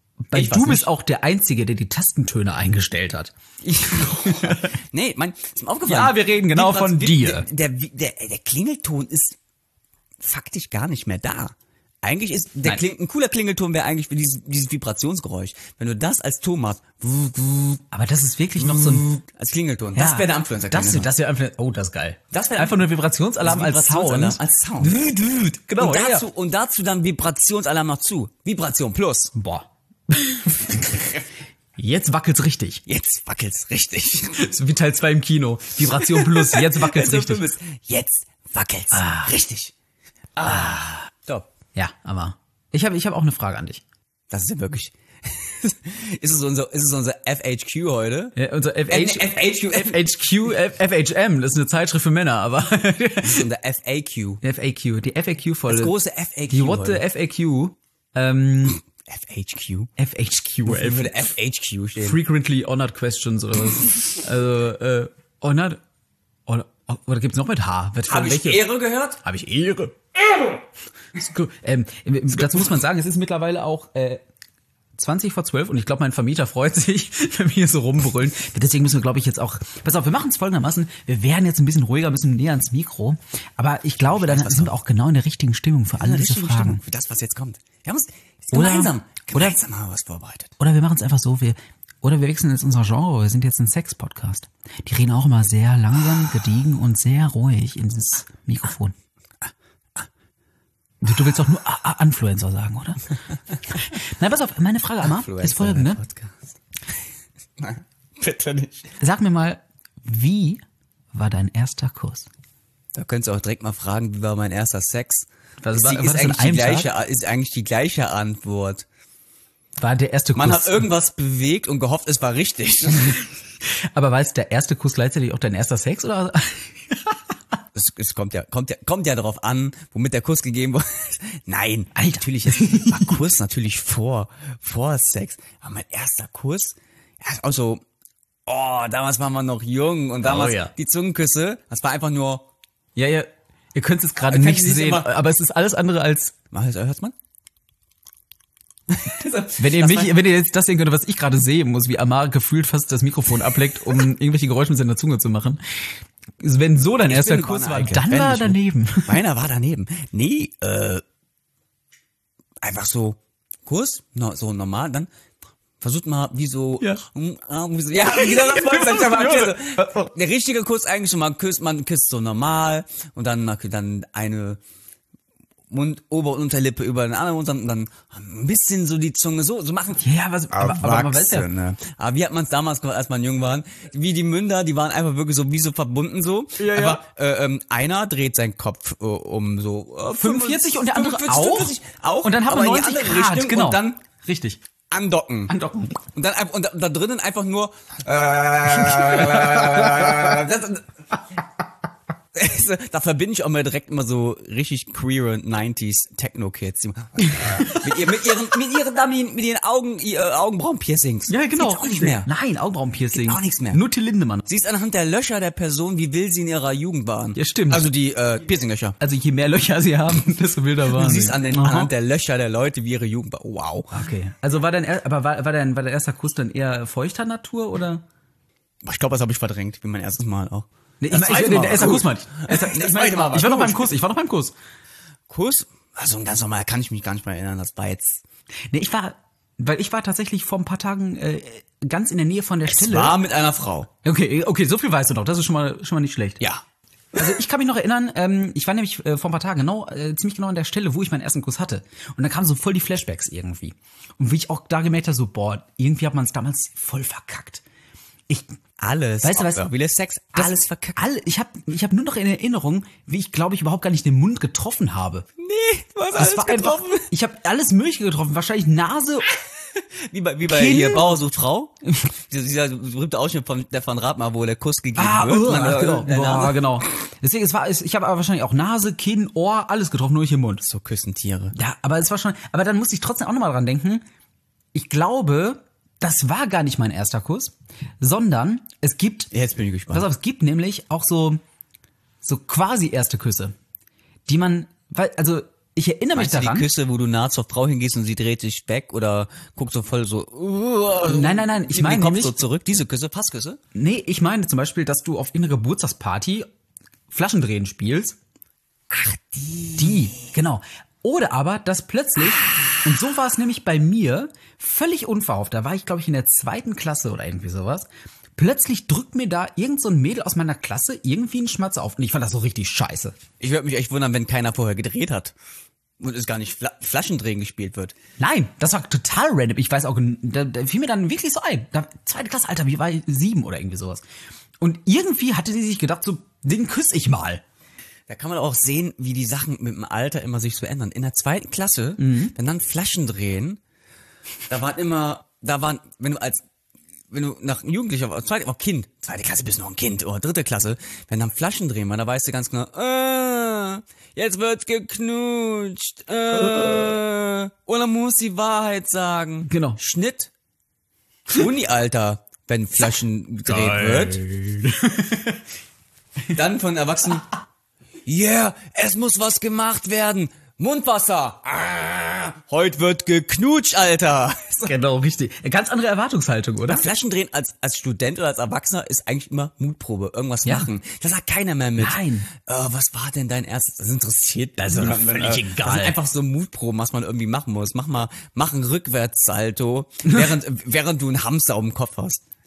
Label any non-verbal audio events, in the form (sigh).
Bei Ich weiß du bist nicht. auch der Einzige, der die Tastentöne eingestellt hat. Ich, (laughs) nee, man, ist mir aufgefallen. Ja, wir reden genau Vibrat- von Vi- dir. Der, der, der Klingelton ist faktisch gar nicht mehr da. Eigentlich ist der Nein. Kling, ein cooler Klingelton wäre eigentlich für dieses, dieses Vibrationsgeräusch. Wenn du das als Ton machst, Aber das ist wirklich noch so ein. als Klingelton, Ja, Mm, das wäre der Anführungszeichen. Das, wär- das wäre Anfluencer. Oh, das ist geil. Das wär- einfach nur Vibrationsalarm als Sound. Vibrationsalarm als Sound. Wüt, wüt. Genau, und, ja, dazu, ja. und dazu dann Vibrationsalarm noch zu. Vibration plus. Boah. Jetzt wackelt's richtig. Jetzt wackelt's richtig. (laughs) So wie Teil 2 im Kino. Vibration plus, jetzt wackelt's (laughs) Wenn Also, du richtig. dumm bist, Jetzt wackelt's richtig. Ah. Top. Ja, aber ich habe ich hab auch eine Frage an dich. Das ist ja wirklich. (laughs) ist, es unser, ist es unser FHQ heute? Ja, unser Äh, FH, FHQ, FHQ, F- FHM, das ist eine Zeitschrift für Männer, (laughs) aber ist unser FAQ. FAQ, die FAQ-Folge. Das große FAQ. Die What the heute. FAQ, ähm, FHQ? Ich FHQ, würde FHQ stehen. Frequently Honored Questions oder was. (laughs) also, äh, Honored, oder, oder gibt's noch mit H? Wird- Hab ich welche- Ehre gehört? Habe ich Ehre. Ehre! Ähm, dazu muss man sagen, es ist mittlerweile auch äh, 20 vor 12 und ich glaube, mein Vermieter freut sich, (laughs) wenn wir hier so rumbrüllen. Deswegen müssen wir, glaube ich, jetzt auch. Pass auf, wir machen es folgendermaßen. Wir werden jetzt ein bisschen ruhiger, ein bisschen näher ans Mikro. Aber ich glaube, dann sind wir auch genau in der richtigen Stimmung für alle diese Richtige Fragen. Stimmung Für das, was jetzt kommt. Wir haben uns Oder- gemeinsam, oder- gemeinsam haben wir was vorbereitet. Oder wir machen es einfach so, wir. Oder wir wechseln jetzt unser Genre. Wir sind jetzt ein Sex-Podcast. Die reden auch immer sehr langsam, gediegen und sehr ruhig ins Mikrofon. Du, du willst doch nur A A Influencer sagen, (laughs) oder? Nein, pass auf, meine Frage einmal ist folgende. ne? Podcast. Nein, bitte nicht. Sag mir mal, wie war dein erster Kuss? Da könntest du auch direkt mal fragen, wie war mein erster Sex? Was ist, war- die- war ist, das an eigentlich die einem Tag? gleiche, ist eigentlich die gleiche Antwort. War der erste Kuss? Man hat irgendwas bewegt und gehofft, es war richtig. (laughs) aber war es der erste Kuss gleichzeitig auch dein erster Sex oder? Es, es kommt ja, kommt ja, kommt ja darauf an, womit der Kuss gegeben wurde. (laughs) Nein, Alter. natürlich ist, war Kuss natürlich vor, vor Sex. Aber mein erster Kuss, ja, ist auch so, oh, damals waren wir noch jung und damals Oh ja. die Zungenküsse, das war einfach nur, Ja, ja. Ihr könnt es gerade Könnt nicht ihr nicht sehen, immer- aber es ist alles andere als mach das, hört's man? (laughs) Wenn ihr, mich, wenn ihr jetzt das sehen könnt, was ich gerade sehen muss, wie Amar gefühlt fast das Mikrofon ableckt, (laughs) um irgendwelche Geräusche mit seiner Zunge zu machen. Wenn so dein erster bin Kuss war, Wanne-Eickel, dann wenn war er ich- (laughs) daneben. (laughs) Meiner war daneben. Nee, äh, einfach so Kuss, no, so normal, dann versucht mal, wie so, Ja. Hm, ah, wie so, ja, (laughs) wie gesagt, das wollte ich schon mal erklären. Was so, noch? Der richtige Kuss eigentlich schon mal küsst, man küsst so normal und dann, mal- dann eine Mund, Ober- und Unterlippe über den anderen Mund und dann ein bisschen so die Zunge so, so machen. Ja, was, aber, aber man weiß ja. Erwachsene. Aber wie hat man es damals gemacht, als man jung waren? Wie die Münder, die waren einfach wirklich so wie so verbunden so. Ja, ja. Aber äh, ähm, einer dreht seinen Kopf äh, um so äh, 45 und der andere 45, auch. 45 auch. Und dann haben wir aber in die 90 Grad, andere Richtung genau. Und dann Richtig. andocken. Andocken. Und dann einfach- und da, da drinnen einfach nur. Äh, (laughs) das, da verbinde ich auch mal direkt immer so richtig queere 90s Techno-Kids. die- äh, mit, ihr, mit, ihren, mit ihren Dummy, mit ihren Augen, ihr, äh, Augenbrauen-Piercings. Ja, genau. Gibt's auch nicht mehr. Nein, Augenbrauenpiercing. Geht auch nichts mehr. Nur Till Lindemann. Sie ist anhand der Löcher der Person, wie wild sie in ihrer Jugend waren. Ja, stimmt. Also die äh, Piercing-Löcher. Also je mehr Löcher sie haben, (laughs) desto wilder waren Du siehst an den, Aha. anhand der Löcher der Leute, wie ihre Jugend war. Wow. Okay. Also war dein, er- aber war, war dein, war dein erster Kuss dann eher feuchter Natur oder? Ich glaube, das habe ich verdrängt, wie mein erstes Mal auch. Nee, Das zweite Mal der war erste gut. Kuss meinte ich. Erster- Das Ich meine, zweite Mal war ich war noch gut. beim Kuss, ich war noch beim Kuss. Kuss? Also ein ganz normal, kann ich mich gar nicht mehr erinnern, das war jetzt. Nee, ich war Weil ich war tatsächlich vor ein paar Tagen äh, ganz in der Nähe von der Es Stelle. war mit einer Frau. Okay, okay, so viel weißt du noch. Das ist schon mal, schon mal nicht schlecht. Ja. Also ich kann mich noch erinnern, ähm, ich war nämlich äh, vor ein paar Tagen genau, äh, ziemlich genau an der Stelle, wo ich meinen ersten Kuss hatte. Und dann kamen so voll die Flashbacks irgendwie. Und wie ich auch da gemerkt habe, so, boah, irgendwie hat man es damals voll verkackt. Ich, Alles. Weißt du auch was? Irgendwie Sex, das- alles verkackt. Alle, ich habe ich hab nur noch in Erinnerung, wie ich, glaube ich, überhaupt gar nicht den Mund getroffen habe. Nee, du hast Das war einfach, ich habe alles Mögliche getroffen, wahrscheinlich Nase. Wie bei, wie bei Kinn? hier Bauer (laughs) sucht Frau. dieser, dieser berühmte Ausschnitt von Stefan Rathmar, wo der Kuss gegeben wird. Und dann- genau. äh, Boah, Nase. genau. Deswegen, es war, es- ich habe aber wahrscheinlich auch Nase, Kinn, Ohr, alles getroffen, nur nicht im Mund. So küssen Tiere. Ja, aber es war schon, aber dann musste ich trotzdem auch nochmal dran denken. Ich glaube, das war gar nicht mein erster Kuss, sondern es gibt, Jetzt bin ich pass gespannt. auf, es gibt nämlich auch so, so quasi erste Küsse, die man, weil, also, ich erinnere mich Meinst du die daran. Küsse, wo du nah zur Frau hingehst und sie dreht sich weg oder guckt so voll so. Nein, nein, nein, ich Gib mir den meine Kopf nämlich, so zurück. Diese Küsse, Passküsse? nee, ich meine zum Beispiel, dass du auf irgendeiner Geburtstagsparty Flaschendrehen spielst. Ach, die. Die, genau. Oder aber, dass plötzlich, und so war es nämlich bei mir, völlig unverhofft, da war ich, glaube ich, in der zweiten Klasse oder irgendwie sowas, plötzlich drückt mir da irgend so ein Mädel aus meiner Klasse irgendwie einen Schmatzer auf. Und ich fand das so richtig scheiße. Ich würde mich echt wundern, wenn keiner vorher gedreht hat. Und es gar nicht Fla Flaschendrehen gespielt wird. Nein, das war total random. Ich weiß auch, gen- da, da fiel mir dann wirklich so ein. Da, zweite Klasse, Alter, wie war ich? sieben oder irgendwie sowas. Und irgendwie hatte sie sich gedacht, so, den küsse ich mal. Da kann man auch sehen, wie die Sachen mit dem Alter immer sich so ändern. In der zweiten Klasse, wenn dann Flaschen drehen, da waren immer, da waren, wenn du als, wenn du nach Jugendlicher, als zweite, auch Kind, zweite Klasse bist du noch ein Kind oder dritte Klasse, wenn dann Flaschen drehen waren, da weißt du ganz genau, äh, jetzt wird's geknutscht, äh, oder muss die Wahrheit sagen. Genau. Schnitt. Uni-Alter, wenn Flaschen gedreht wird. Dann von Erwachsenen, Yeah, es muss was gemacht werden. Mundwasser. Ah, heute wird geknutscht, Alter. Genau, richtig. Eine ganz andere Erwartungshaltung, oder? Flaschendrehen als, als Student oder als Erwachsener ist eigentlich immer Mutprobe. Irgendwas Ja. machen. Das sagt keiner mehr mit. Nein. Äh, was war denn dein Ernst? Das interessiert das doch völlig egal. Das sind einfach so Mutproben, was man irgendwie machen muss. Mach mal, mach einen Rückwärtssalto, während, (laughs) während du einen Hamster um den Kopf hast.